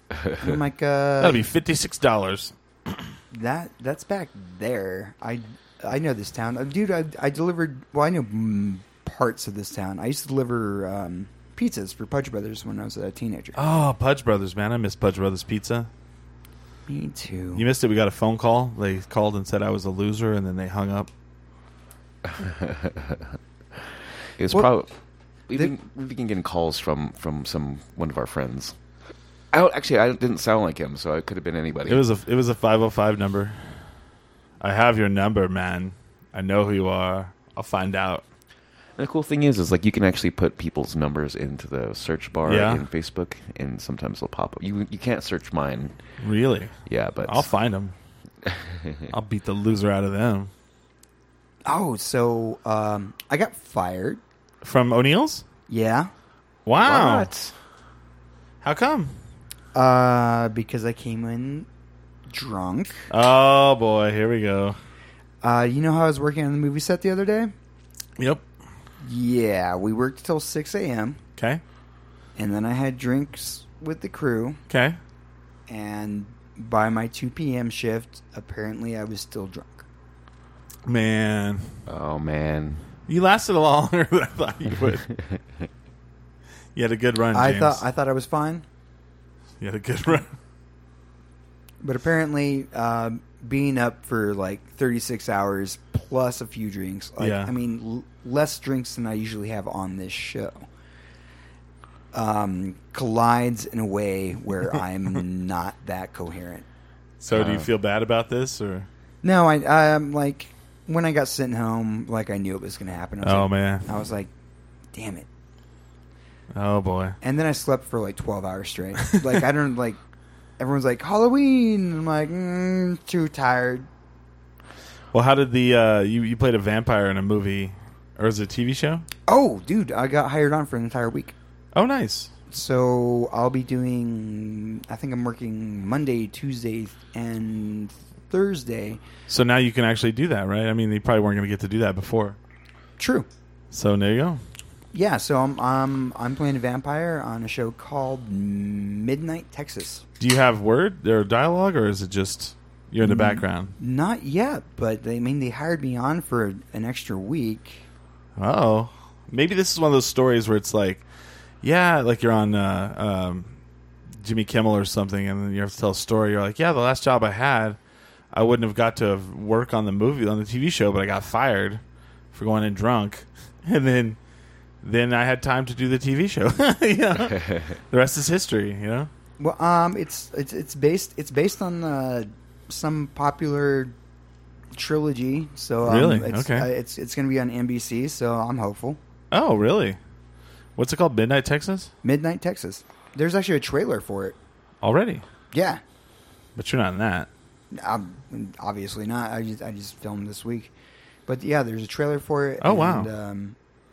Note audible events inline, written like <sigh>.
<laughs> I'm like, uh, That'll be fifty six dollars. that that's back there. I I know this town, Uh, dude. I I delivered. Well, I know mm, parts of this town. I used to deliver um, pizzas for Pudge Brothers when I was a teenager. Oh, Pudge Brothers, man, I miss Pudge Brothers Pizza. Me too. You missed it. We got a phone call. They called and said I was a loser, and then they hung up. it was Well, probably we've, they- been, we've been getting calls from from some one of our friends. I don't actually. I didn't sound like him, so it could have been anybody. It was a it was a five hundred five number. I have your number, man. I know who you are. I'll find out. The cool thing is, is like you can actually put people's numbers into the search bar Yeah. in Facebook, and sometimes they'll pop up. You you can't search mine, Really? yeah, but I'll find <laughs> them. I'll beat the loser out of them. Oh, so um, I got fired. From O'Neill's? Yeah, Wow. What? How come? uh, because I came in drunk. Oh boy, here we go. Uh, you know how I was working on the movie set the other day? Yep. Yeah, we worked till six a.m. Okay. and then I had drinks with the crew. Okay. And by my two p.m. shift, apparently I was still drunk. Man, Oh man, you lasted a lot longer <laughs> than I thought you would. you had a good run, I James. thought I thought I was fine, you had a good run. but apparently uh, being up for like thirty six hours plus a few drinks. Like, Yeah. I mean, l- less drinks than I usually have on this show. Um, collides in a <laughs> way where I'm not that coherent. <laughs> So, do you feel bad about this, or? No, I I'm like when I got sent home, like I knew it was going to happen. I was Oh like, man. I was like, damn it. Oh boy. And then I slept for like 12 hours straight. Like, I don't like, everyone's like, Halloween. I'm like, mm, too tired. Well, how did the uh, you you played a vampire in a movie, or is it a TV show? Oh, dude, I got hired on for an entire week. Oh, nice. So I'll be doing, I think I'm working Monday, Tuesday, and Thursday. So now you can actually do that, right? I mean, they probably weren't going to get to do that before. True. So there you go. Yeah, so I'm, I'm, I'm playing a vampire on a show called Midnight Texas. Do you have word or dialogue, or is it just you're in the background? Not yet, but they I mean they hired me on for an extra week. Oh, maybe this is one of those stories where it's like, yeah, like you're on uh, um, Jimmy Kimmel or something, and then you have to tell a story. You're like, yeah, the last job I had, I wouldn't have got to work on the movie on the TV show, but I got fired for going in drunk, <laughs> and then then I had time to do the TV show. <laughs> you know? the rest is history. You know. Well, um, it's it's it's based it's based on uh, some popular trilogy. So um, Really? it's, Okay. uh, it's it's going to be on NBC. So I'm hopeful. Oh, really? What's it called? Midnight Texas Midnight Texas. There's actually a trailer for it. already, Yeah, but you're not in that. I'm obviously not. I just I just filmed this week, but yeah, there's a trailer for it. Oh, wow. and, Um,